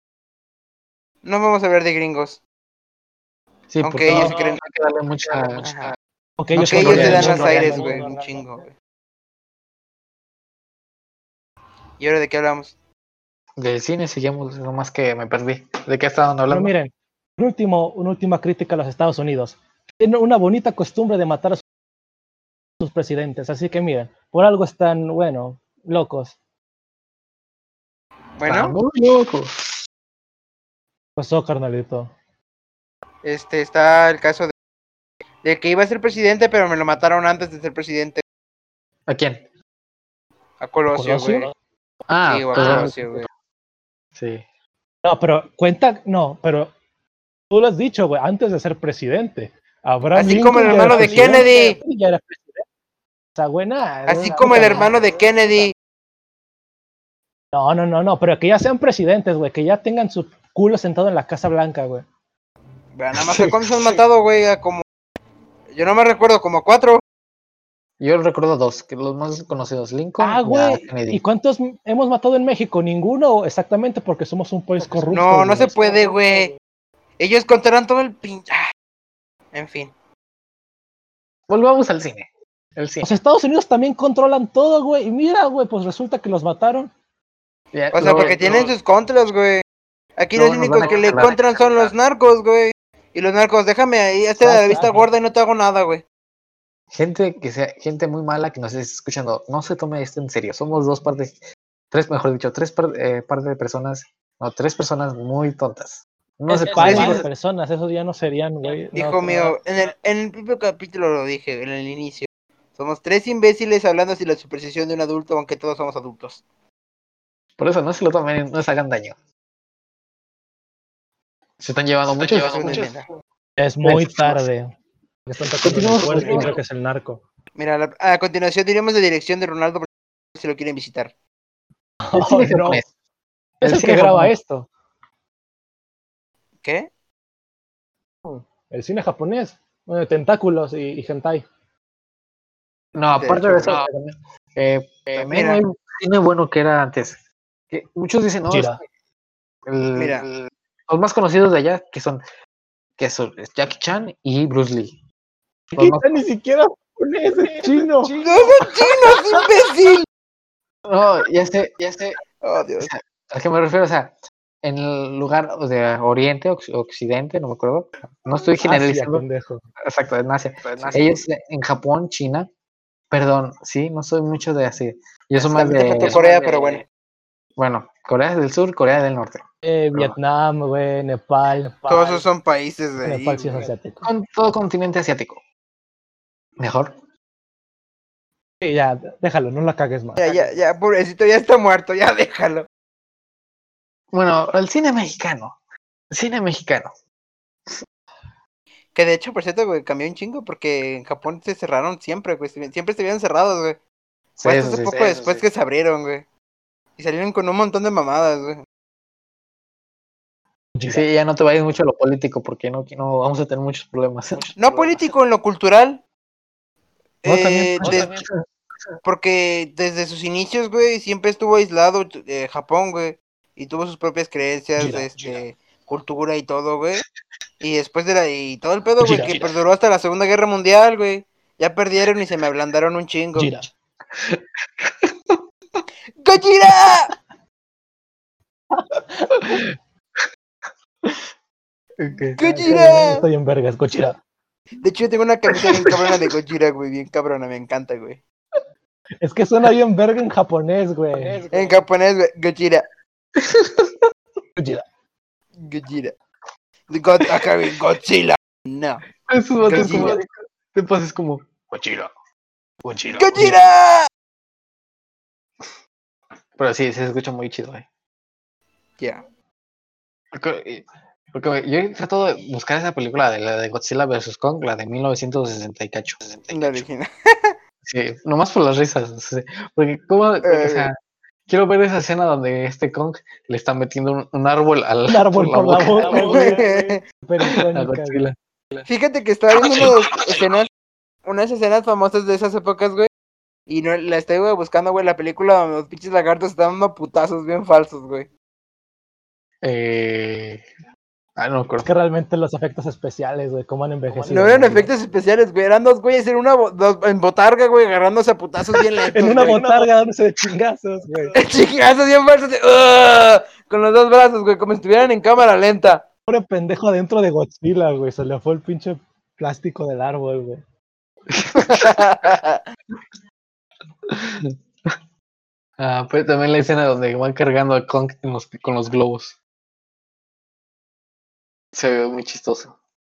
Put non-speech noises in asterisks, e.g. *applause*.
No vamos a hablar de gringos. Sí, Aunque porque ellos no, creen- hay que darle mucha. Ajá. Aunque Porque ellos, ellos controlan se el dan mundo, los controlan aires, el güey, mundo, un chingo, güey. ¿Y ahora de qué hablamos? Del cine seguimos, nomás que me perdí. ¿De qué estaban Pero hablando? miren, un último, una última crítica a los Estados Unidos. Tienen una bonita costumbre de matar a sus- sus presidentes. Así que miren, por algo están, bueno, locos. Estaban Bueno, muy loco. Pasó, Pues, oh, carnalito. este está el caso de del que iba a ser presidente, pero me lo mataron antes de ser presidente. ¿A quién? A Colosio, ¿Colosio? Pues güey. Ah, Sí, güey, a perdón. Colosio, güey. Sí. No, pero cuenta, no, pero tú lo has dicho, güey, antes de ser presidente. Abraham Así como el Lincoln ya hermano era de presidente, Kennedy. y Ya era presidente. eh, O sea, güey, nada, es Así una como el puta hermano de Kennedy. madre. No, no, no, no, pero que ya sean presidentes, güey, que ya tengan su culo sentado en la Casa Blanca, güey. Vean, nada más a cuántos han matado, güey, a como... Yo no me recuerdo, como a cuatro. Yo recuerdo dos, que los más conocidos, Lincoln Ah, y a güey. Kennedy. ¿Y cuántos m- hemos matado en México? Ninguno, exactamente, porque somos un país corrupto. No, no güey. se puede, güey. Ellos contarán todo el pin... Ah. En fin. Volvamos al cine. El cine. Los Estados Unidos también controlan todo, güey. Y mira, güey, pues resulta que los mataron. Ya, O sea, luego- porque tienen luego- sus contras, güey. Aquí luego los nos únicos van a que le cancelar. contran son los narcos, güey. Y los narcos, déjame ahí, hazte la Exacto. vista gorda y no te hago nada, güey. gente que sea gente muy mala que nos esté escuchando, no se tome esto en serio. Somos dos partes, tres, mejor dicho, tres par, eh, par de personas, no, tres personas muy tontas. No Es se que tomen sí, hay esto- más personas, esos ya no serían, güey. no, Hijo no. mío, en el, en el propio capítulo lo dije, en el inicio. Somos tres imbéciles hablando sin la superstición de un adulto, aunque todos somos adultos. Por eso no se lo tomen, no se hagan daño. Se están llevando muchos. llevando muchos- Es muy Pues, tarde. Están tocando Continuamos, el puerto, continuamos. creo que es el *laughs* narco. Mira, a la- a continuación diremos la dirección de Ronaldo por si lo quieren visitar. El cine Oh, no. japonés. Es el cine que graba japonés. esto. ¿Qué? El cine japonés. Bueno, tentáculos y, y hentai. No, De aparte hecho, de eso, no. también, eh, también mira. hay un cine bueno que era antes. Que muchos dicen, no, es Chira. que el- Mira. los más conocidos de allá que son, que son Jackie Chan y Bruce Lee. Los más- ni siquiera japonés, es Pues chino. ¡No son chinos, imbécil! No, ya sé, ya sé Oh, Dios. a qué me refiero. O sea, en el lugar o de Oriente, Ox- Occidente, no me acuerdo. No estoy Asia, generalizando. Ah, pendejo. Exacto, en Asia. Ellos eh, en Japón, China. Perdón, sí, no soy mucho de así. Yo soy más También te faltó de. Corea, pero bueno. Bueno, Corea del Sur, Corea del Norte. Eh, Vietnam, güey, Nepal. Nepal, Todos esos son países de ahí. Nepal sí es güey. asiático. Con todo continente asiático. Mejor. Sí, ya, déjalo, no la cagues más. Ya, ya, ya, pobrecito, ya está muerto, ya déjalo. Bueno, el cine mexicano. Cine mexicano. Que de hecho, por cierto, güey, cambió un chingo porque en Japón se cerraron siempre, güey. estuvi- Siempre estuvieron cerrados, güey. Fue hasta Sí, hace sí, sí. poco después que se abrieron, güey. Y salieron con un montón de mamadas, güey. Sí, ya no te vayas mucho a lo político porque no, no vamos a tener muchos problemas. No político en lo cultural. No, también, eh, no, de- también. *laughs* Porque desde sus inicios, güey, siempre estuvo aislado tu- eh, Japón, güey. Y tuvo sus propias creencias, Gira, este, cultura y todo, güey. Y después de la... Y todo el pedo, güey, Gira, que gira. perduró hasta la Segunda Guerra Mundial, güey. Ya perdieron y se me ablandaron un chingo. Gira. ¡Gojira! Ay, ¡Gojira! Estoy en vergas, Cochira. De hecho, yo tengo una camiseta bien cabrona de Gojira, güey. Bien cabrona, me encanta, güey. Es que suena bien verga en japonés, güey. En japonés, güey. Gojira. *laughs* Gojira. Gojira. God, acá, güey, Godzilla. No. Esos vatos vatos como- como. Godzilla. Te pasas como. Guachira. Guachira. ¡Gojira! Pero sí, se escucha muy chido, eh. Ya. Porque, eh, porque me- yo he tratado de buscar esa película de la de Godzilla vs. Kong, la de 1960 y cacho. La original. Sí, nomás por las risas. *laughs* o sea, Porque, ¿cómo? o Eh. sea, quiero ver esa escena donde este Kong le está metiendo un, un árbol al *laughs* Un árbol por por la boca, güey. Pero a icónica, güey. Godzilla. Fíjate que estaba viendo unas escenas, unas escenas famosas de esas épocas, güey. Y no, la estoy güey, buscando, güey, la película donde los pinches lagartos están dando putazos bien falsos, güey. Eh, ah, no me acuerdo. Es que realmente los efectos especiales, güey, cómo han envejecido. no eran güey. efectos especiales, güey. Eran dos güeyes en una bo- dos- en botarga, güey, agarrándose a putazos *laughs* bien lentos. En una güey. botarga dándose de chingazos, güey. *laughs* Chingazos bien falsos. de, "Ugh", con los dos brazos, güey, como si estuvieran en cámara lenta. Pobre pendejo adentro de Godzilla, güey. Se le fue el pinche plástico del árbol, güey. Ah, pero también la escena donde van cargando a Kong en los- con los globos. Se ve muy chistoso.